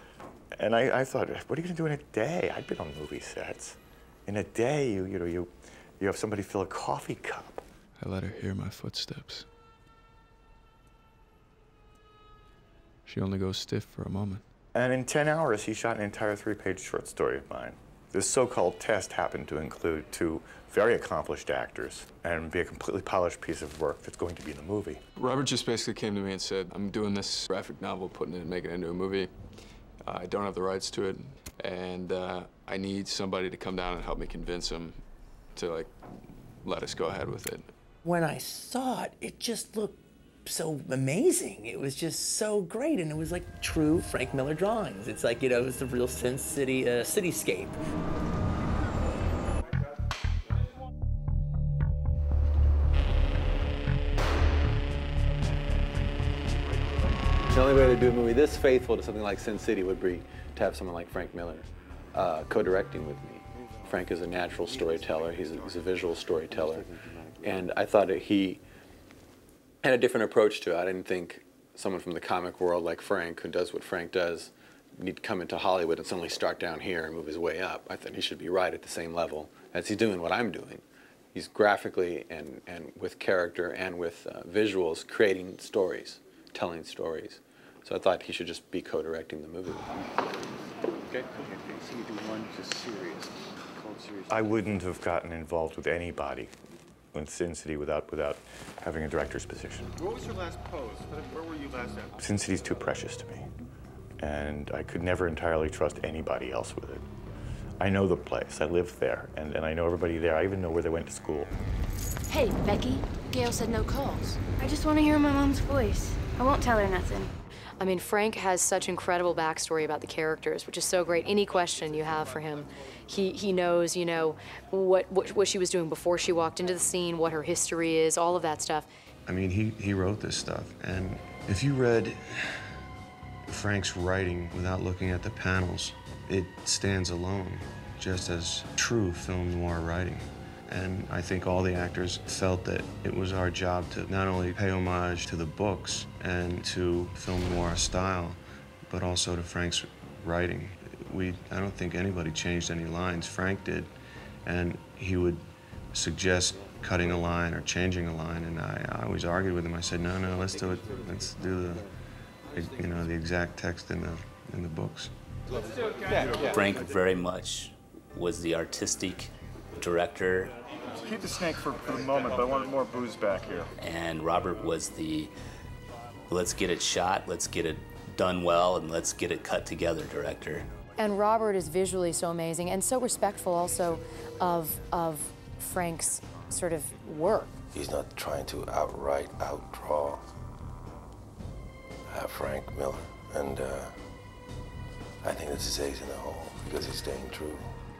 And I, I thought, what are you going to do in a day? I've been on movie sets. In a day, you, you know, you, you have somebody fill a coffee cup. I let her hear my footsteps. She only goes stiff for a moment. And in 10 hours, he shot an entire three-page short story of mine. This so-called test happened to include two very accomplished actors and be a completely polished piece of work that's going to be in the movie. Robert just basically came to me and said, I'm doing this graphic novel, putting it and making it into a movie. Uh, I don't have the rights to it, and uh, I need somebody to come down and help me convince him to like let us go ahead with it. When I saw it, it just looked so amazing. It was just so great, and it was like true Frank Miller drawings. It's like you know, it was the real Sin City uh, cityscape. The only way to do a movie this faithful to something like Sin City would be to have someone like Frank Miller uh, co-directing with me. Frank is a natural storyteller. He's a, he's a visual storyteller. And I thought he had a different approach to it. I didn't think someone from the comic world like Frank, who does what Frank does, need to come into Hollywood and suddenly start down here and move his way up. I thought he should be right at the same level as he's doing what I'm doing. He's graphically and, and with character and with uh, visuals creating stories telling stories. So I thought he should just be co-directing the movie. Okay. Okay. So you do one just serious, called serious. I wouldn't have gotten involved with anybody in Sin City without without having a director's position. What was your last pose? Where were you last at? Sin City's too precious to me, and I could never entirely trust anybody else with it. I know the place. I live there, and, and I know everybody there. I even know where they went to school. Hey, Becky. Gail said no calls. I just want to hear my mom's voice. I won't tell her nothing. I mean, Frank has such incredible backstory about the characters, which is so great. Any question you have for him, he, he knows, you know, what, what, what she was doing before she walked into the scene, what her history is, all of that stuff. I mean, he, he wrote this stuff, and if you read Frank's writing without looking at the panels, it stands alone, just as true film noir writing. And I think all the actors felt that it was our job to not only pay homage to the books and to film noir style, but also to Frank's writing. We, I don't think anybody changed any lines. Frank did, and he would suggest cutting a line or changing a line, and I, I always argued with him. I said, no, no, let's do it. Let's do the, you know, the exact text in the in the books. Frank very much was the artistic director keep the snake for, for the moment, but I want more booze back here. And Robert was the let's get it shot, let's get it done well, and let's get it cut together, director. And Robert is visually so amazing and so respectful also of, of Frank's sort of work. He's not trying to outright outdraw uh, Frank Miller. And uh, I think that's his ace in the hole because he's staying true.